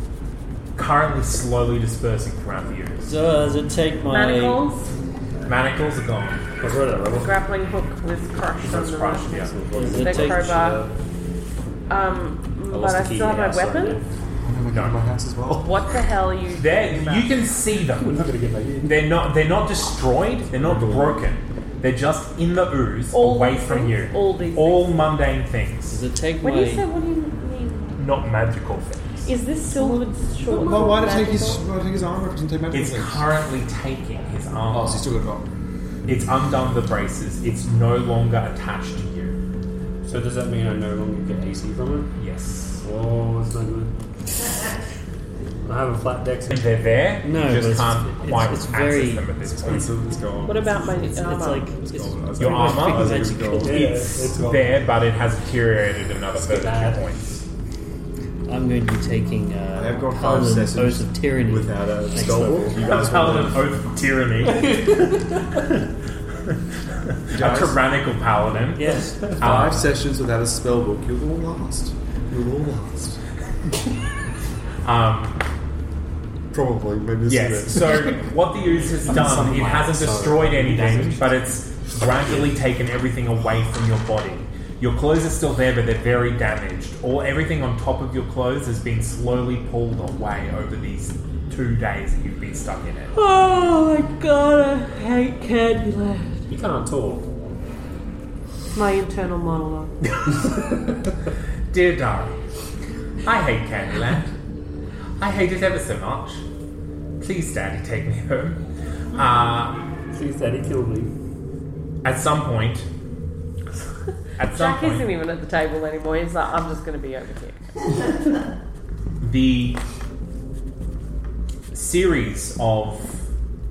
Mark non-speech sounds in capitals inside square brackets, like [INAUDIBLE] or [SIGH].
Currently slowly dispersing throughout the years. So does it take my Manacles? Manacles are gone. What's wrong with that, Rebel? Grappling hook was crushed on That's the crushed, rock. yeah. Does The it take crowbar. Um, I but lost I the key still have now, my so- weapons. My house as well. What the hell are you? There, talking about? you can see them. not gonna get back in. They're not. They're not destroyed. They're not broken. They're just in the ooze, All away these from things? you. All these All mundane things, Does it take What my do you say? What do you mean? not magical things. Is this silver short? Why, why did take his why did take his armor? Doesn't take magic. It's things? currently taking his arm. Oh, so he's still got it on. It's undone the braces. It's no longer attached to you. So does that mean I no longer get AC from Yes. it? Oh, that's not good. I have a flat deck. so- They're there. No, you but just it's- can't it's- quite it's access very- them at this point. It's gone. What about my It's, armor? it's like it's, it's Your pretty much armor? big Oh, as it's actually gold. cool. Yeah, It's it's gone. there, but it has deteriorated another It's thirty-two bad. points. I'm going to be taking uh, I have got five Paladin Oath sessions of Tyranny. without a Next skull. level. You guys Paladin want oath [LAUGHS] of tyranny. A Guys? tyrannical paladin. Uh, Yes. five sessions without a spell book. You'll all last. You'll all last. Um, Probably. Maybe this Yes. is it. So what the ooze has done, it hasn't destroyed anything, but it's gradually taken everything away from your body. Your clothes are still there, but they're very damaged. All everything on top of your clothes has been slowly pulled away over these two days that you've been stuck in it. Oh my god, I hate Candyland. You can't talk. My internal monologue. Dear darling, I hate Candyland. I hate it ever so much. Please, Daddy, take me home. Uh, Please, Daddy, kill me. at some point. At some Jack point. isn't even at the table anymore. He's like, I'm just going to be over here. the series of